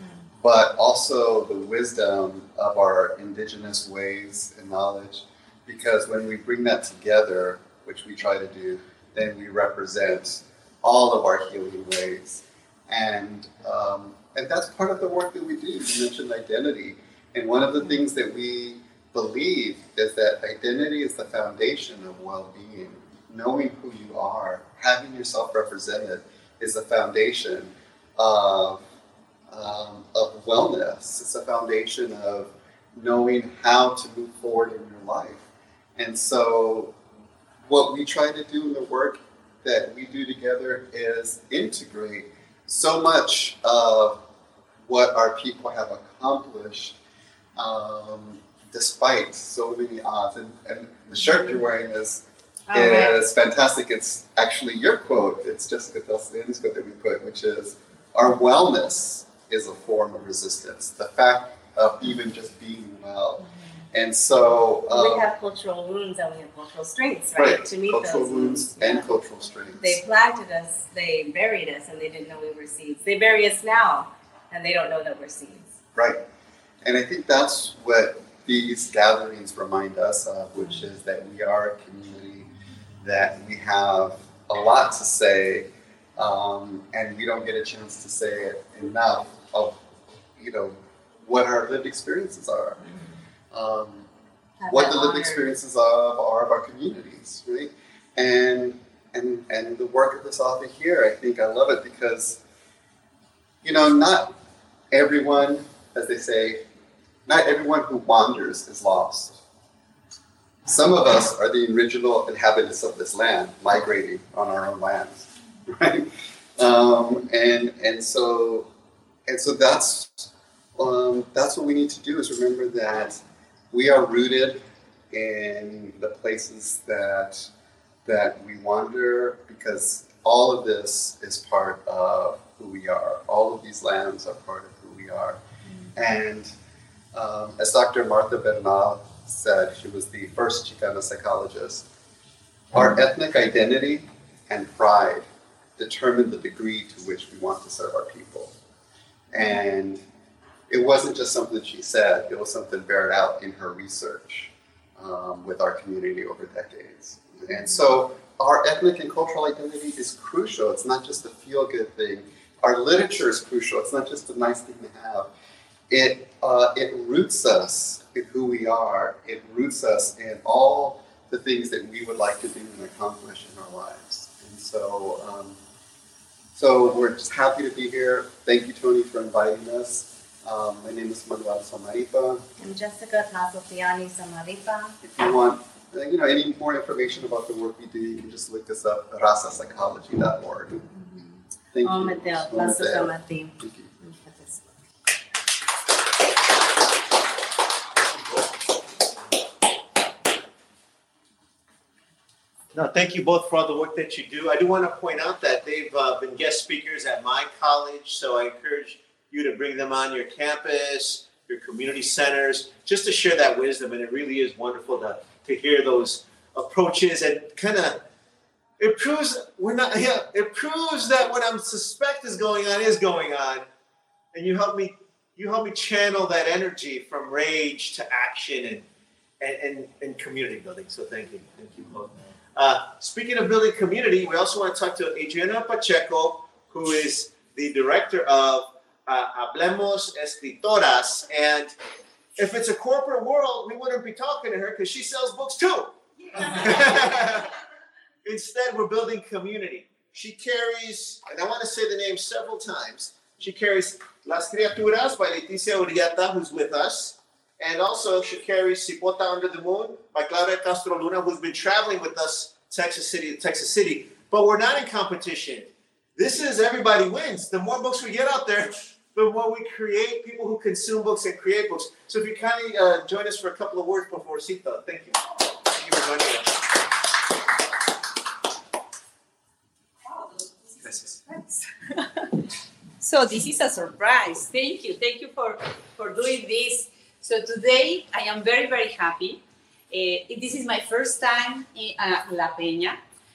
but also the wisdom of our indigenous ways and knowledge. Because when we bring that together, which we try to do, then we represent all of our healing ways. And, um, and that's part of the work that we do. You mentioned identity. And one of the things that we believe is that identity is the foundation of well being. Knowing who you are, having yourself represented, is the foundation of um, of wellness. It's a foundation of knowing how to move forward in your life. And so, what we try to do in the work that we do together is integrate so much of what our people have accomplished um, despite so many odds. And, and, the shirt you're wearing is is fantastic. It's actually your quote. It's Jessica Delciani's quote that we put, which is, "Our wellness is a form of resistance. The fact of even just being well. Mm-hmm. And so um, we have cultural wounds and we have cultural strengths, right? right. To meet cultural those wounds and yeah. cultural strengths. They planted us, they buried us, and they didn't know we were seeds. They bury us now, and they don't know that we're seeds. Right. And I think that's what these gatherings remind us of, which is that we are a community, that we have a lot to say, um, and we don't get a chance to say it enough of, you know, what our lived experiences are, um, what the lived experiences of are of our communities, right? And and and the work of this author here, I think I love it because, you know, not everyone, as they say, not everyone who wanders is lost. Some of us are the original inhabitants of this land, migrating on our own lands, right? Um, and and so and so that's um, that's what we need to do is remember that we are rooted in the places that that we wander because all of this is part of who we are. All of these lands are part of who we are. And um, as Dr. Martha Bernal said, she was the first Chicana psychologist. Our ethnic identity and pride determine the degree to which we want to serve our people. And it wasn't just something she said, it was something bared out in her research um, with our community over decades. And so our ethnic and cultural identity is crucial. It's not just a feel good thing. Our literature is crucial. It's not just a nice thing to have. It, uh, it roots us in who we are, it roots us in all the things that we would like to do and accomplish in our lives. And so, um, so we're just happy to be here. Thank you, Tony, for inviting us. Um, my name is Manuel Zamarripa. I'm Jessica Tasofiani Zamarripa. If you want, uh, you know, any more information about the work we do, you can just look us up at rasapsychology.org. Mm-hmm. Thank oh, you. Mateo, oh, Thank you. No, thank you both for all the work that you do. I do want to point out that they've uh, been guest speakers at my college, so I encourage you to bring them on your campus, your community centers, just to share that wisdom. And it really is wonderful to, to hear those approaches and kind of it proves we're not yeah it proves that what i'm suspect is going on is going on and you help me you help me channel that energy from rage to action and and, and, and community building so thank you thank you both uh, speaking of building community, we also want to talk to Adriana Pacheco, who is the director of uh, Hablemos Escritoras. And if it's a corporate world, we wouldn't be talking to her because she sells books too. Instead, we're building community. She carries, and I want to say the name several times, she carries Las Criaturas by Leticia Urieta, who's with us. And also, she carries Cipota Under the Moon by Claudia Castro Luna, who's been traveling with us Texas City to Texas City. But we're not in competition. This is everybody wins. The more books we get out there, the more we create people who consume books and create books. So if you kindly uh, join us for a couple of words before Cita. Thank you. Thank you for joining us. so this is a surprise. Thank you. Thank you for, for doing this So today I am very, very happy. Uh, this is my first time in uh, La Peña,